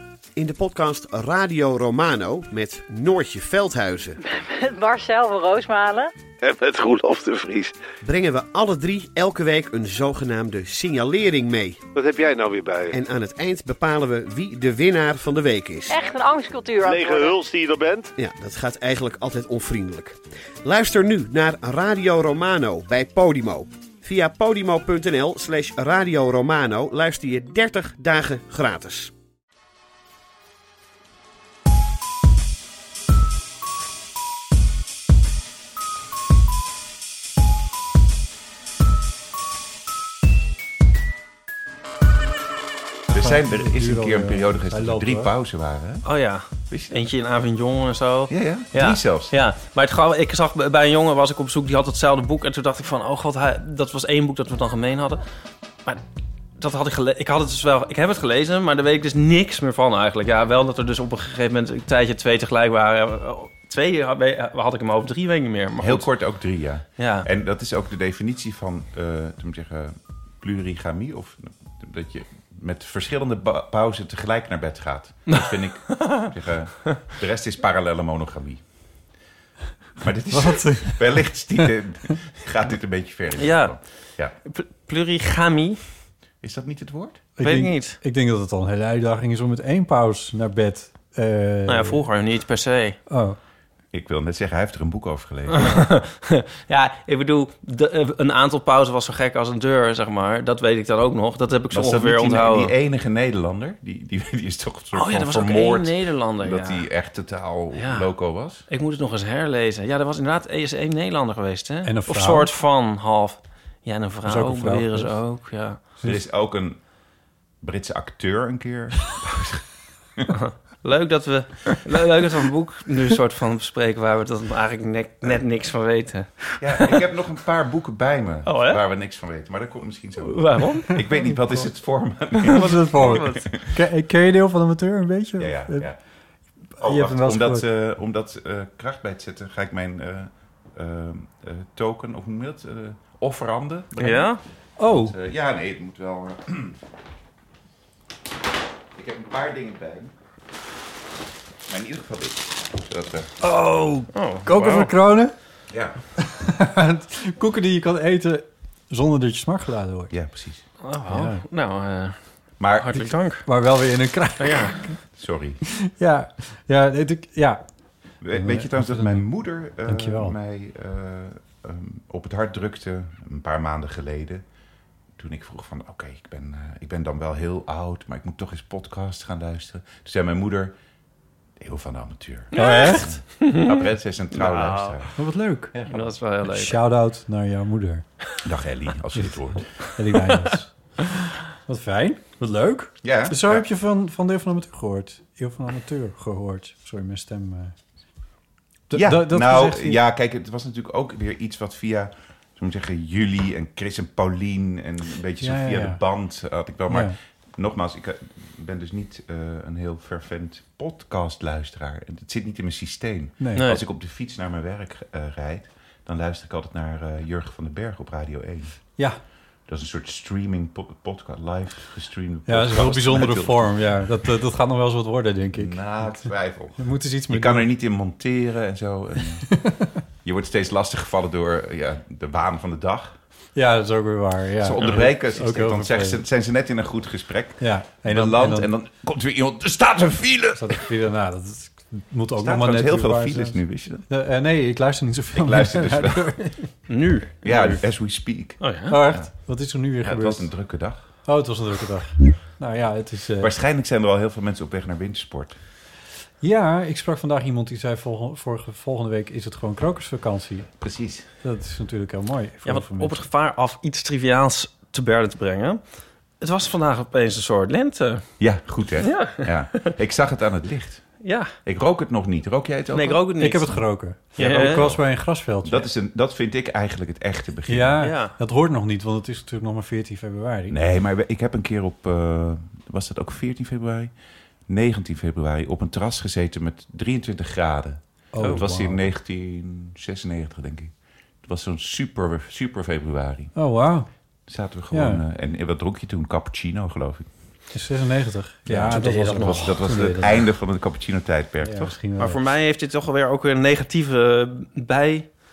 In de podcast Radio Romano met Noortje Veldhuizen Met Marcel van Roosmalen. En met Roelof de Vries. brengen we alle drie elke week een zogenaamde signalering mee. Wat heb jij nou weer bij je? En aan het eind bepalen we wie de winnaar van de week is. Echt een angstcultuur. aan het Lege worden. huls die je er bent? Ja, dat gaat eigenlijk altijd onvriendelijk. Luister nu naar Radio Romano bij Podimo. Via podimo.nl slash Radio Romano luister je 30 dagen gratis. Er, zijn, er is een duurde keer een al, periode eh, geweest hij dat er loopt, drie hoor. pauzen waren. hè? Oh ja. Wist je dat? Eentje in Avignon en zo. Ja, ja. Drie zelfs. Ja, maar het grap, ik zag bij een jongen was ik op zoek, die had hetzelfde boek. En toen dacht ik van, oh god, hij, dat was één boek dat we dan gemeen hadden. Maar dat had ik gele- ik had het dus wel, ik heb het gelezen, maar daar weet ik dus niks meer van eigenlijk. Ja, wel dat er dus op een gegeven moment een tijdje twee tegelijk waren. Oh, Twee had, had ik hem over, drie weet ik niet meer. Maar Heel Eh. goed. kort ook drie, ja. Ja. En dat is ook de definitie van, eh moet ik zeggen, plurigamie. Of dat je met verschillende ba- pauzen tegelijk naar bed gaat. Dat vind ik, moet ik zeggen, de rest is parallele monogamie. Maar dit is wellicht stiekem, gaat dit een beetje ver. in dit Ja. geval. ja. Pl- plurigamie, Is dat niet het woord? weet denk, ik niet. Ik denk dat het al een hele uitdaging is om met één pauze naar bed. eh, Nou ja, vroeger niet per se. Oh, Ik wil net zeggen, hij heeft er een boek over gelezen. Ja, ik bedoel, de- eh, een aantal pauzen was zo gek als een deur, zeg maar. Dat weet ik dan ook nog. Dat heb ik zo Was dat ongeveer niet die, E onthouden. die enige Nederlander? Die, die, die is toch een soort oh ja, van er was ook vermoord. één Nederlander. Dat ja. hij echt totaal Ja. loco was. Ik moet het nog eens herlezen. Ja, er was inderdaad eens één Nederlander geweest, hè? En een Of vrouw. soort van, half. Ja, en een is vrouw, ook een vrouw beweren ze geweest. ook, ja. Er is ook een Britse acteur een keer. Leuk dat we, le- leuk dat we een boek nu een soort van bespreken... waar we dat eigenlijk net, net niks van weten. Ja, ik heb nog een paar boeken bij me Oh, hè? waar we niks van weten. Maar dat komt misschien zo. Waarom? Ik weet niet, wat is het format? wat is het voor? Ken, eh, ken je deel van amateur een beetje? Ja, ja, ja. hem Oh, wel wacht, eens om dat, eh, om dat eh, kracht bij te zetten, ga ik mijn eh, eh, eh, token, of hoe noem je dat? eh offeranden. brengen. Ja? Oh, Eh, ja, nee, het moet wel... eh, ik heb een paar dingen bij me. Maar in ieder geval dit. Zodat, eh, oh. Oh, koken wauw. van kronen. ja. Koeken die je kan eten zonder dat je smakgeladen wordt. ja, precies. Oh, wow. Ja. Nou, eh, Maar, hartelijk dank. Maar wel weer in een kraag. Ja. sorry. Ja, ja, dit- ik- ja. We- Weet je trouwens dat mijn moeder eh, Dankjewel. mij eh, ehm, op het hart drukte een paar maanden geleden. Toen ik vroeg van, oké, ik, ben, eh, ik ben dan wel heel oud, maar ik moet toch eens podcast gaan luisteren. Toen zei mijn moeder, de eeuw van de amateur. Oh, echt? Apret, zij is een trouw Nou. luisteraar. Oh, wat leuk. Dat is wel heel leuk. Shout-out naar jouw moeder. Dag Ellie, als je dit hoort. Ellie Wijnands. wat fijn. Wat leuk. Ja, Dus zo ja. heb je van, van Deel van de Amateur gehoord. Deel van de Amateur gehoord. Sorry, mijn stem. eh. D- ja, dat- dat nou, gezegd- ja, kijk, het was natuurlijk ook weer iets wat via, zo moet ik zeggen, jullie en Chris en Paulien en een beetje Ja, zo ja, via ja. de band had ik wel. Maar Ja. nogmaals, ik eh, ben dus niet eh, een heel fervent podcastluisteraar. En Het zit niet in mijn systeem. Nee. Nee. Als ik op de fiets naar mijn werk eh, rijd, dan luister ik altijd naar eh, Jurgen van den Berg op Radio 1. Ja. Dat is een soort streaming po- podcast, live gestreamde podcast. ja, dat is wel een bijzondere Met- vorm. Ja. Dat, eh, dat, dat gaat nog wel eens wat worden, denk ik. Na twijfel. Er moet eens iets Je meer kan doen. er niet in monteren en zo. En, eh, je wordt steeds lastiggevallen door eh, ja, de waan van de dag. Ja, dat is ook weer waar. Ja. ze onderbreken, Ook heel ze, dan zeggen ze, vervelend. zijn ze net in een goed gesprek. Ja. En dan, land, en dan komt weer iemand, er staat een file! Er staat er weer daarna. Dat is- moet ook nog staan maar net trouwens heel weer veel waar files zijn. nu, wist je dat? Eh, eh, nee, ik luister niet zoveel. Ik luister dus meer. wel. Nu? Ja, as we speak. Oh ja? Oh, echt? Wat is er nu weer Ja, het gebeurd? was een drukke dag. Oh, het was een drukke dag. Nou ja, het is... eh, Waarschijnlijk zijn er al heel veel mensen op weg naar wintersport. Ja, ik sprak vandaag iemand die zei... Volgende, vorige, volgende week is het gewoon krokusvakantie. Precies. Dat is natuurlijk heel mooi. voor Ja, heel want veel op het mensen. gevaar af iets triviaals te berden te brengen... Het was vandaag opeens een soort lente. Ja, goed hè? Ja. Ja, Ik zag het aan het licht. ja. Ik rook het nog niet. Rook jij het ook? Nee, ik al? rook het niet. Ik heb het geroken. Ja, Ja, ja. ik was bij een grasveldje. Dat, is een, dat vind ik eigenlijk het echte begin. ja, Ja. dat hoort nog niet, want het is natuurlijk nog maar 14 februari. Nee, maar we- ik heb een keer op, eh, was dat ook 14 februari? 19 februari op een terras gezeten met 23 graden. Oh, dat was in wauw. 1996, denk ik. Het was zo'n super, super februari. Oh, wauw. Zaten we gewoon... Ja. eh, en, en wat dronk je toen? Cappuccino, geloof ik. Het is 96. Ja, toen dat deed je was dat het. Dat was, dat was toen het deed einde van het cappuccino-tijdperk, Ja, toch? misschien wel. Maar voor mij heeft dit toch alweer ook weer een negatieve eh, bijklank.